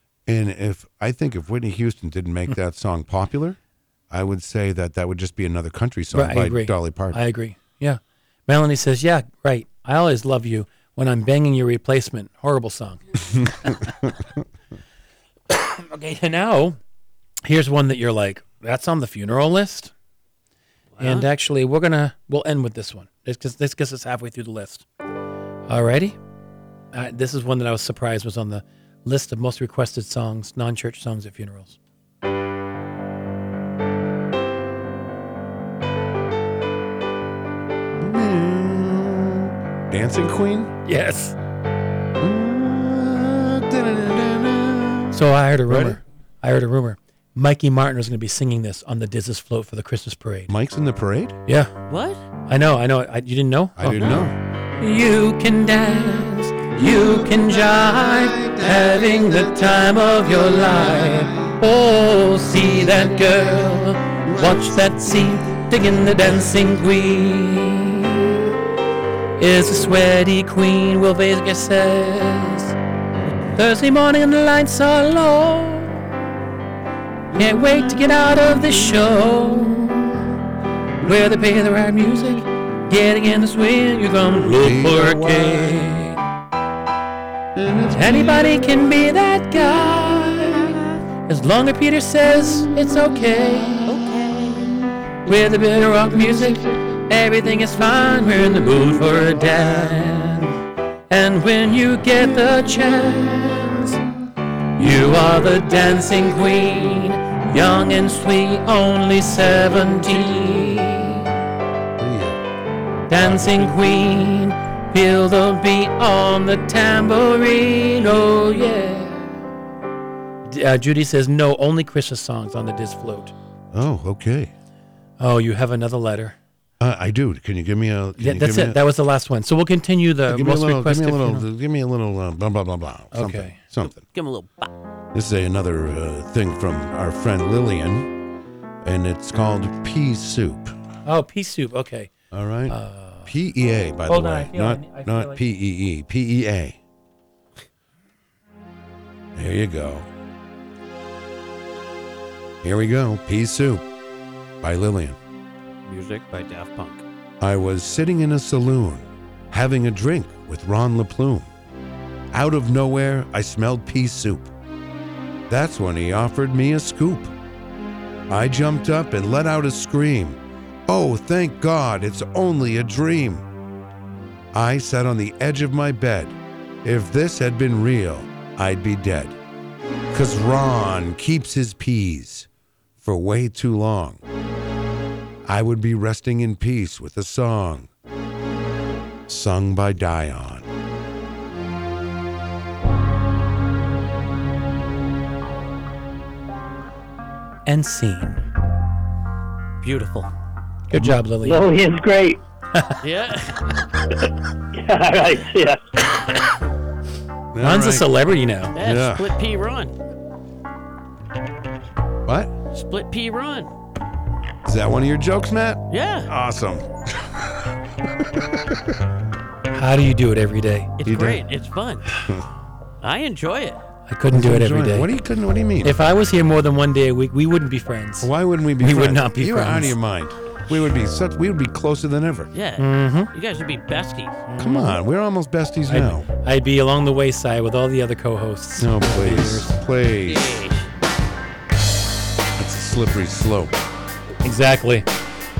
And if I think if Whitney Houston didn't Hmm. make that song popular, I would say that that would just be another country song Right, I by agree. Dolly Parton. I agree. Yeah. Melanie says, yeah, right. I always love you when I'm banging your replacement. Horrible song. okay, and now here's one that you're like, that's on the funeral list. And actually, we're going to, we'll end with this one. This, gets- this gets us halfway through the list. Alrighty. Uh, this is one that I was surprised was on the list of most requested songs, non church songs at funerals. Dancing Queen. Yes. Mm. So I heard a rumor. I heard a rumor. Mikey Martin was going to be singing this on the Diz's float for the Christmas parade. Mike's in the parade? Yeah. What? I know. I know. I, you didn't know? I didn't know. You can dance, you can jive, having the time of your life. Oh, see that girl, watch that scene, digging the dancing queen. Is a sweaty queen, Will Vegas says. Thursday morning and the lights are low. Can't wait to get out of this show. Where they play the right music, getting in the swing, you're gonna look for a king. Anybody can be that guy, as long as Peter says it's okay. With a bit of rock music, everything is fine. We're in the mood for a dance, and when you get the chance, you are the dancing queen, young and sweet, only seventeen. Dancing queen, feel the beat on the tambourine, oh yeah. Uh, Judy says no, only Christmas songs on the disc float. Oh, okay. Oh, you have another letter. Uh, I do. Can you give me a? can Yeah, you that's give it. me a- that was the last one. So we'll continue the give me a most little. Give requested. me a little. funeral. Give me a little. Uh, blah blah blah blah. Something, Okay. Something. Give him a little bop. This is a, another uh, thing from our friend Lillian, and it's called pea soup. Oh, pea soup. Okay. All right. P E A, by the Uh, hold on, I way, feel- I not ne- I feel not like- P E E. P E A. There you go. Here we go. Pea soup by Lillian. Music by Daft Punk. I was sitting in a saloon, having a drink with Ron LaPlume. Out of nowhere, I smelled pea soup. That's when he offered me a scoop. I jumped up and let out a scream. Oh, thank God, it's only a dream. I sat on the edge of my bed. If this had been real, I'd be dead. 'Cause Ron keeps his peas for way too long. I would be resting in peace with a song sung by Dion. And scene. Beautiful. Good Mm-hmm. job, Lily. Lillian's Oh, great. yeah. All right. Yeah. Ron's a celebrity now. Yeah, Split P Run. What? Split P Run. Is that one of your jokes, Matt? Yeah. Awesome. How do you do it every day? It's great. It's fun. I enjoy it. I couldn't do it every Enjoy it. day. What do you couldn't? What do you mean? If I was here more than one day a week, we wouldn't be friends. Why wouldn't we be? We would friends? not be You're out of friends. your mind. We would be such. We would be closer than ever. Yeah. Mhm. You guys would be besties. Come on, we're almost besties I'd, now. I'd be along the wayside with all the other co-hosts. No, please, please. It's a slippery slope. Exactly.